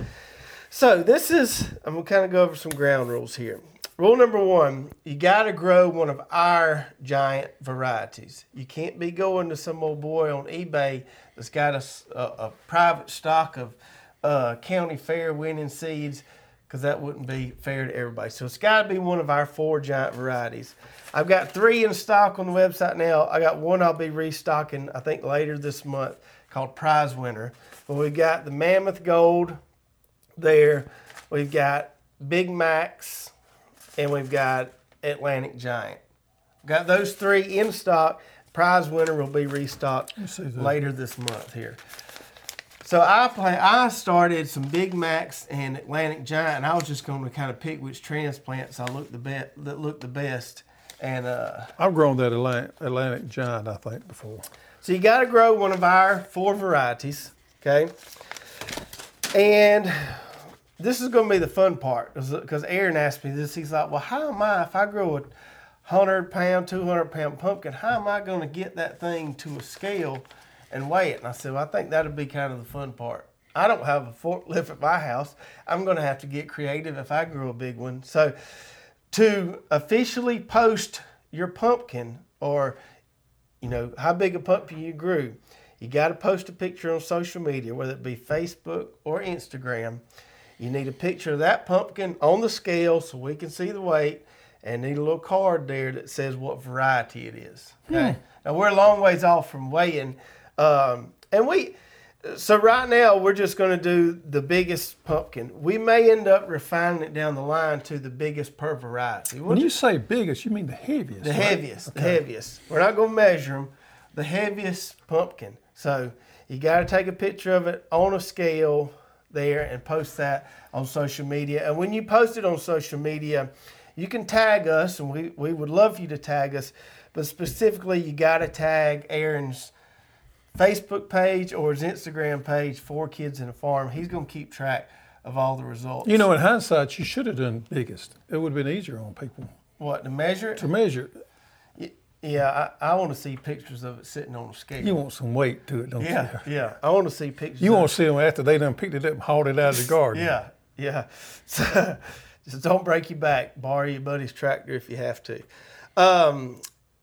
So this is I'm going to kind of go over some ground rules here. Rule number one: you got to grow one of our giant varieties. You can't be going to some old boy on eBay that's got a private stock of uh, county fair winning seeds because that wouldn't be fair to everybody. So it's got to be one of our four giant varieties. I've got three in stock on the website now. I got one I'll be restocking, I think, later this month called Prize Winner. But we've got the Mammoth Gold there. We've got Big Max and we've got Atlantic Giant. Got those three in stock. Prize Winner will be restocked later this month here. So I play. I started some Big Max and Atlantic Giant, and I was just going to kind of pick which transplants I look the best that look the best. And uh, I've grown that Atlantic, Atlantic giant, I think, before. so you got to grow one of our four varieties, okay? And this is going to be the fun part because Aaron asked me this. He's like, "Well, how am I if I grow a hundred pound, two hundred pound pumpkin? How am I going to get that thing to a scale and weigh it?" And I said, "Well, I think that'll be kind of the fun part. I don't have a forklift at my house. I'm going to have to get creative if I grow a big one. So." to officially post your pumpkin or you know how big a pumpkin you grew you got to post a picture on social media whether it be facebook or instagram you need a picture of that pumpkin on the scale so we can see the weight and need a little card there that says what variety it is okay now we're a long ways off from weighing um, and we so right now we're just going to do the biggest pumpkin. We may end up refining it down the line to the biggest per variety. We'll When you say biggest, you mean the heaviest. the right? heaviest, the heaviest. We're not going to measure them. The heaviest pumpkin. So you got to take a picture of it on a scale there and post that on social media. And when you post it on social media, you can tag us, and we, we would love for you to tag us. But specifically, you got to tag Aaron's Facebook page or his Instagram page, Four Kids in a Farm. He's going to keep track of all the results. You know, in hindsight, you should have done biggest. It would have been easier on people what to measure it? to measure. Yeah, I, I want to see pictures of it sitting on a scale. You want some weight to it, don't Yeah, you? yeah. yeah. I want to see pictures. You want to see them after they done picked it up and hauled it out of the garden. Yeah, yeah. So, just don't break your back. Borrow your buddy's tractor if you have to. Um,